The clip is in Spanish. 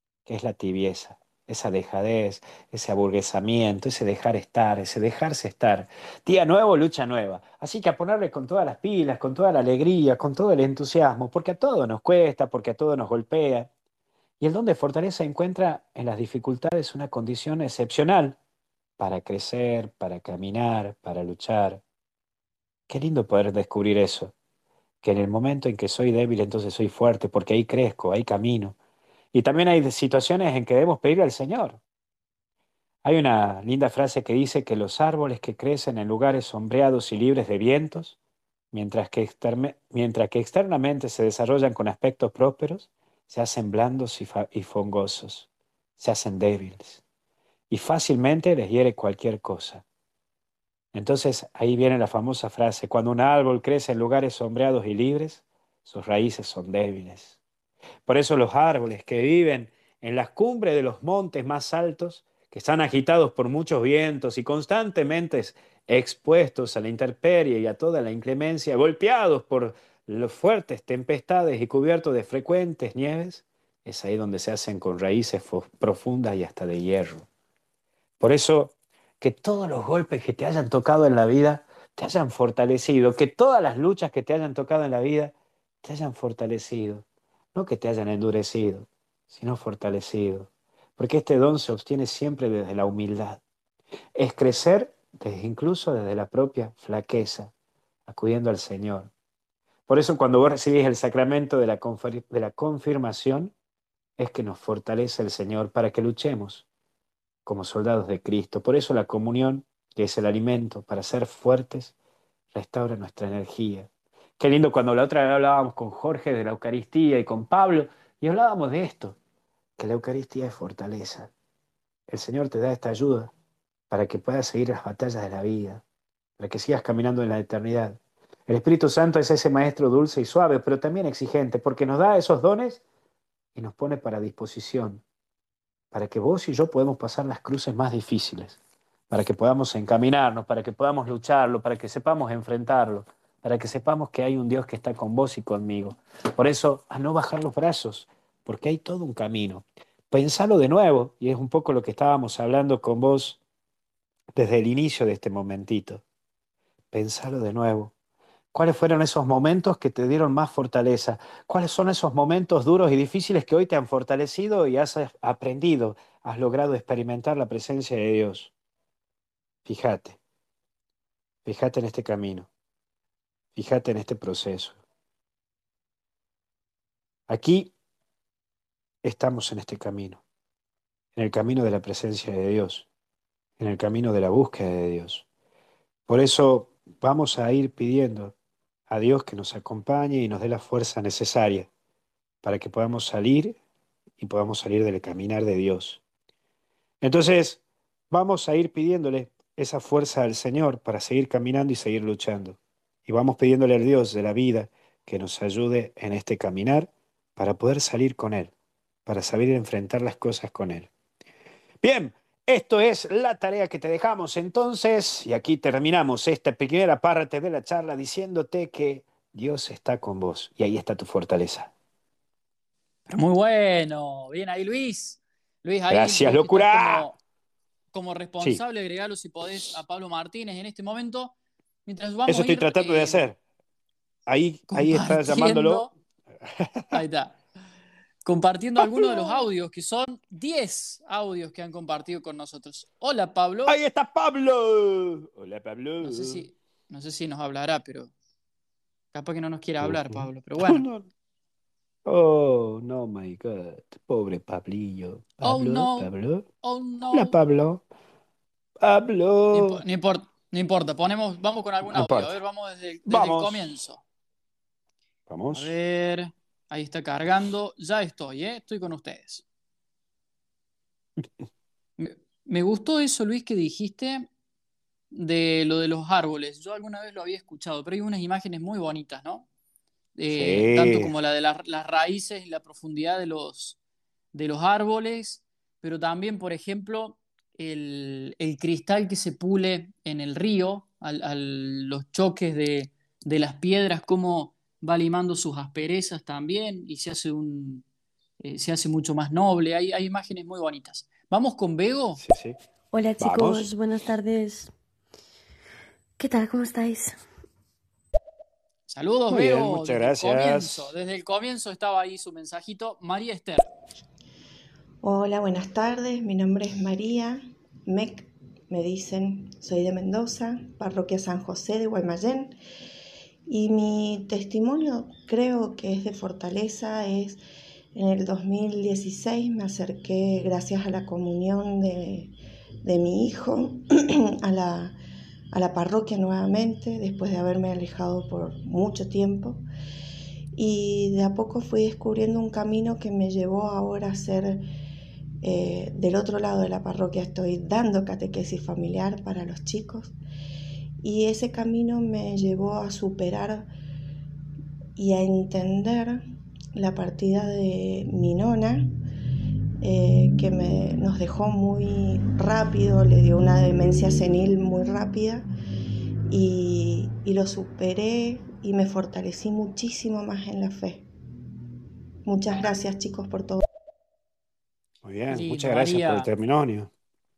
que es la tibieza, esa dejadez, ese aburguesamiento, ese dejar estar, ese dejarse estar. Día nuevo, lucha nueva. Así que a ponerle con todas las pilas, con toda la alegría, con todo el entusiasmo, porque a todo nos cuesta, porque a todo nos golpea. Y el don de fortaleza encuentra en las dificultades una condición excepcional para crecer, para caminar, para luchar. Qué lindo poder descubrir eso, que en el momento en que soy débil entonces soy fuerte, porque ahí crezco, ahí camino. Y también hay situaciones en que debemos pedirle al Señor. Hay una linda frase que dice que los árboles que crecen en lugares sombreados y libres de vientos, mientras que, mientras que externamente se desarrollan con aspectos prósperos, se hacen blandos y, y fongosos, se hacen débiles y fácilmente les hiere cualquier cosa. Entonces ahí viene la famosa frase, cuando un árbol crece en lugares sombreados y libres, sus raíces son débiles. Por eso los árboles que viven en las cumbres de los montes más altos, que están agitados por muchos vientos y constantemente expuestos a la intemperie y a toda la inclemencia, golpeados por las fuertes tempestades y cubiertos de frecuentes nieves, es ahí donde se hacen con raíces profundas y hasta de hierro. Por eso que todos los golpes que te hayan tocado en la vida te hayan fortalecido, que todas las luchas que te hayan tocado en la vida te hayan fortalecido, que te hayan endurecido, sino fortalecido, porque este don se obtiene siempre desde la humildad. Es crecer desde, incluso desde la propia flaqueza, acudiendo al Señor. Por eso cuando vos recibís el sacramento de la, de la confirmación, es que nos fortalece el Señor para que luchemos como soldados de Cristo. Por eso la comunión, que es el alimento para ser fuertes, restaura nuestra energía. Qué lindo cuando la otra vez hablábamos con Jorge de la Eucaristía y con Pablo, y hablábamos de esto, que la Eucaristía es fortaleza. El Señor te da esta ayuda para que puedas seguir las batallas de la vida, para que sigas caminando en la eternidad. El Espíritu Santo es ese maestro dulce y suave, pero también exigente, porque nos da esos dones y nos pone para disposición para que vos y yo podamos pasar las cruces más difíciles, para que podamos encaminarnos, para que podamos lucharlo, para que sepamos enfrentarlo, para que sepamos que hay un Dios que está con vos y conmigo. Por eso, a no bajar los brazos, porque hay todo un camino. Pensalo de nuevo, y es un poco lo que estábamos hablando con vos desde el inicio de este momentito. Pensalo de nuevo. ¿Cuáles fueron esos momentos que te dieron más fortaleza? ¿Cuáles son esos momentos duros y difíciles que hoy te han fortalecido y has aprendido, has logrado experimentar la presencia de Dios? Fíjate, fíjate en este camino, fíjate en este proceso. Aquí estamos en este camino, en el camino de la presencia de Dios, en el camino de la búsqueda de Dios. Por eso vamos a ir pidiendo a Dios que nos acompañe y nos dé la fuerza necesaria para que podamos salir y podamos salir del caminar de Dios. Entonces, vamos a ir pidiéndole esa fuerza al Señor para seguir caminando y seguir luchando. Y vamos pidiéndole al Dios de la vida que nos ayude en este caminar para poder salir con Él, para saber enfrentar las cosas con Él. Bien, esto es la tarea que te dejamos entonces, y aquí terminamos esta primera parte de la charla diciéndote que Dios está con vos y ahí está tu fortaleza. muy bueno, bien ahí Luis. Luis ahí Gracias, locura. Como, responsable, agregalo si podés a Pablo Martínez en este momento. Mientras Eso estoy tratando de hacer. Ahí, ahí está llamándolo. Ahí está compartiendo algunos de los audios, que son 10 audios que han compartido con nosotros. Hola, Pablo. Ahí está Pablo. Hola, Pablo. No sé si, no sé si nos hablará, pero capaz que no nos quiera hablar, Pablo, pero bueno. Oh, no, my God. Pobre Pablillo. oh, no. Pablo. Oh, no. Hola, Pablo. Pablo. No, importa. No importa, ponemos, vamos con audio. importa. A ver, vamos desde, desde Vamos. el comienzo. Vamos. A ver, ahí está cargando. Ya estoy, ¿eh? Estoy con ustedes. Me, me gustó eso, Luis, que dijiste de lo de los árboles. Yo alguna vez lo había escuchado, pero hay unas imágenes muy bonitas, ¿no? Eh, Sí. Tanto como la de las, las raíces y la profundidad de los, de los árboles, pero también, por ejemplo, el, el cristal que se pule en el río, al, al- los choques de, de las piedras, cómo va limando sus asperezas también y se hace un, eh, se hace mucho más noble. Hay, hay imágenes muy bonitas. Vamos con Bego. Sí, sí. Hola chicos, Vamos. buenas tardes. ¿Qué tal? ¿Cómo estáis? Saludos, Muy bien, Bego. muchas desde el gracias. comienzo, desde el comienzo estaba ahí su mensajito. María Esther. Hola, buenas tardes. Mi nombre es María Mec. Me dicen, soy de Mendoza, parroquia San José de Guaymallén. Y mi testimonio creo que es de fortaleza. Es en el 2016 me acerqué gracias a la comunión de, de mi hijo a la, a la parroquia nuevamente, después de haberme alejado por mucho tiempo. Y de a poco fui descubriendo un camino que me llevó ahora a ser eh, del otro lado de la parroquia. Estoy dando catequesis familiar para los chicos. Y ese camino me llevó a superar y a entender la partida de mi nona, eh, que me, nos dejó muy rápido, le dio una demencia senil muy rápida y, y lo superé y me fortalecí muchísimo más en la fe. Muchas gracias chicos por todo. Muy bien. Lindo, Muchas gracias María. por el testimonio.